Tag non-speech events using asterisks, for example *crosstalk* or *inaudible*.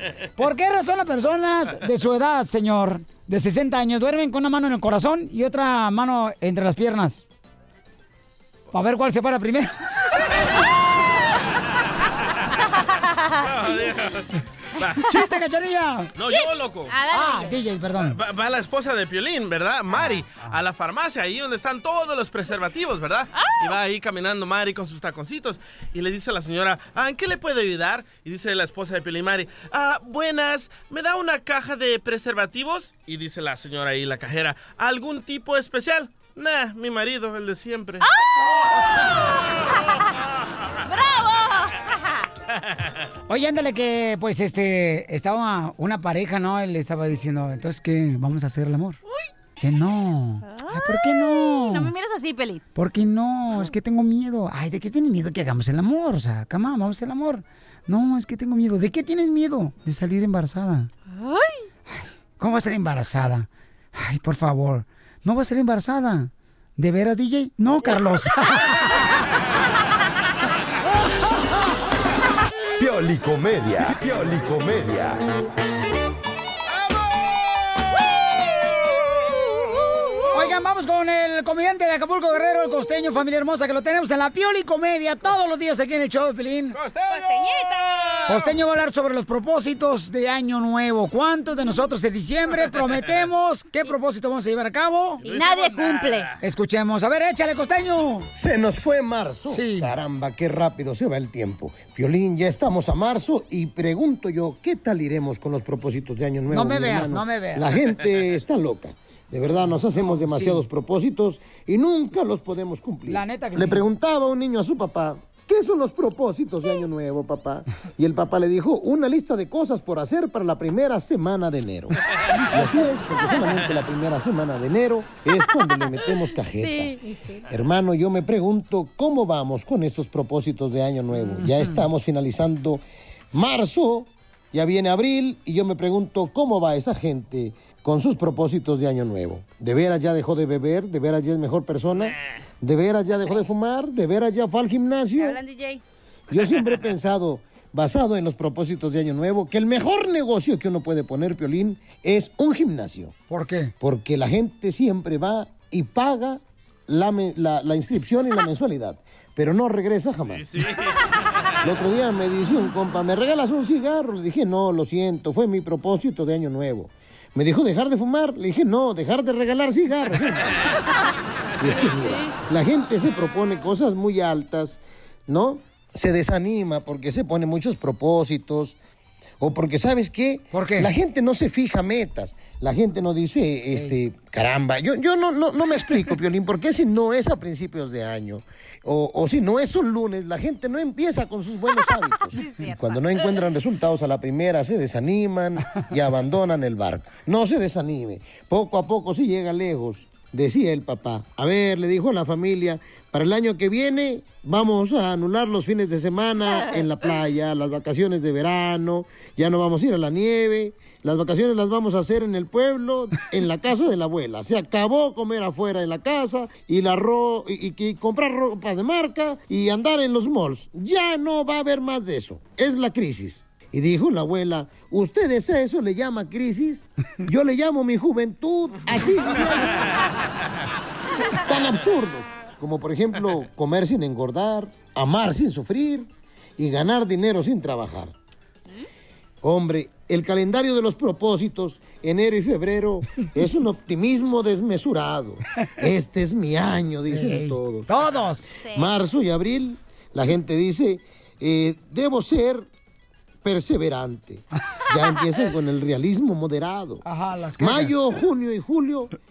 ¿Por qué razón las personas de su edad, señor, de 60 años, duermen con una mano en el corazón y otra mano entre las piernas? A ver cuál se para primero. *laughs* ¡Chiste, cacharilla! No, yo, loco. Ah, DJ, perdón. Ah, Va, va la esposa de Piolín, ¿verdad? Mari, a la farmacia, ahí donde están todos los preservativos, ¿verdad? Ah. Y va ahí caminando Mari con sus taconcitos. Y le dice a la señora, ah, ¿en qué le puedo ayudar? Y dice la esposa de Piolín, Mari, ah, buenas, ¿me da una caja de preservativos? Y dice la señora ahí, la cajera, ¿algún tipo especial? Nah, mi marido, el de siempre. Ah. Oye, ándale que, pues, este, estaba una pareja, ¿no? Él le estaba diciendo, entonces, ¿qué? ¿Vamos a hacer el amor? Dice, no. Ay, ¿por qué no? No me miras así, Peli. ¿Por qué no? Es que tengo miedo. Ay, ¿de qué tienes miedo que hagamos el amor? O sea, come on, vamos a hacer el amor. No, es que tengo miedo. ¿De qué tienes miedo? De salir embarazada. ¿Cómo va a ser embarazada? Ay, por favor. No va a ser embarazada. ¿De veras, DJ? No, Carlos. Piolicomedia. Piolicomedia. Oigan, vamos con el comediante de Acapulco Guerrero, el costeño, familia hermosa, que lo tenemos en la Pioli Comedia todos los días aquí en el show de Pelín. ¡Costeñita! Costeño va a hablar sobre los propósitos de Año Nuevo. ¿Cuántos de nosotros en diciembre prometemos qué propósito vamos a llevar a cabo? Y nadie cumple. Escuchemos. A ver, échale, costeño. Se nos fue marzo. Caramba, qué rápido se va el tiempo. Violín, ya estamos a marzo y pregunto yo, ¿qué tal iremos con los propósitos de Año Nuevo? No me mi veas, no me veas. La gente está loca. De verdad, nos *laughs* hacemos demasiados propósitos y nunca los podemos cumplir. La neta que Le sí. preguntaba un niño a su papá, ¿qué ¿Cuáles son los propósitos de Año Nuevo, papá? Y el papá le dijo, una lista de cosas por hacer para la primera semana de enero. Y así es, porque solamente la primera semana de enero es cuando le metemos cajeta. Hermano, yo me pregunto cómo vamos con estos propósitos de año nuevo. Ya estamos finalizando marzo, ya viene abril y yo me pregunto cómo va esa gente con sus propósitos de año nuevo. ¿De veras ya dejó de beber? ¿De veras ya es mejor persona? ¿De veras ya dejó de fumar? ¿De veras ya fue al gimnasio? Hablan DJ. Yo siempre he pensado, basado en los propósitos de Año Nuevo, que el mejor negocio que uno puede poner, Piolín, es un gimnasio. *laughs* ¿Por qué? Porque la gente siempre va y paga la, me- la- la inscripción y la mensualidad, pero no regresa jamás. El otro día me dice un compa, ¿me regalas un cigarro? Le dije, no, lo siento, fue mi propósito de Año Nuevo. Me dijo, ¿dejar de fumar? Le dije, no, dejar de regalar cigarros. Y es que, mira, la gente se propone cosas muy altas, ¿no? Se desanima porque se pone muchos propósitos. O porque, ¿sabes qué? La gente no se fija metas. La gente no dice, este, caramba. Yo, yo no, no, no me explico, *laughs* Piolín, ¿por qué si no es a principios de año? O, o si no es un lunes, la gente no empieza con sus buenos hábitos. Y cuando no encuentran resultados a la primera, se desaniman y abandonan el barco. No se desanime. Poco a poco sí llega lejos, decía el papá. A ver, le dijo a la familia, para el año que viene vamos a anular los fines de semana en la playa, las vacaciones de verano, ya no vamos a ir a la nieve. Las vacaciones las vamos a hacer en el pueblo, en la casa de la abuela. Se acabó comer afuera de la casa y la ro y, y- y comprar ropa de marca y andar en los malls. Ya no va a haber más de eso. Es la crisis. Y dijo la abuela, ¿ustedes a eso le llama crisis? Yo le llamo mi juventud. Así vivía yo. Tan absurdos. Como por ejemplo, comer sin engordar, amar sin sufrir y ganar dinero sin trabajar. Hombre, el calendario de los propósitos, enero y *laughs* febrero, es un optimismo desmesurado. Este es mi año, dicen Ey, todos. Todos. Marzo y abril, la gente dice, eh, debo ser perseverante. *laughs* Ya empiezan con el realismo moderado. Ajá, las cagas. Mayo, junio y julio,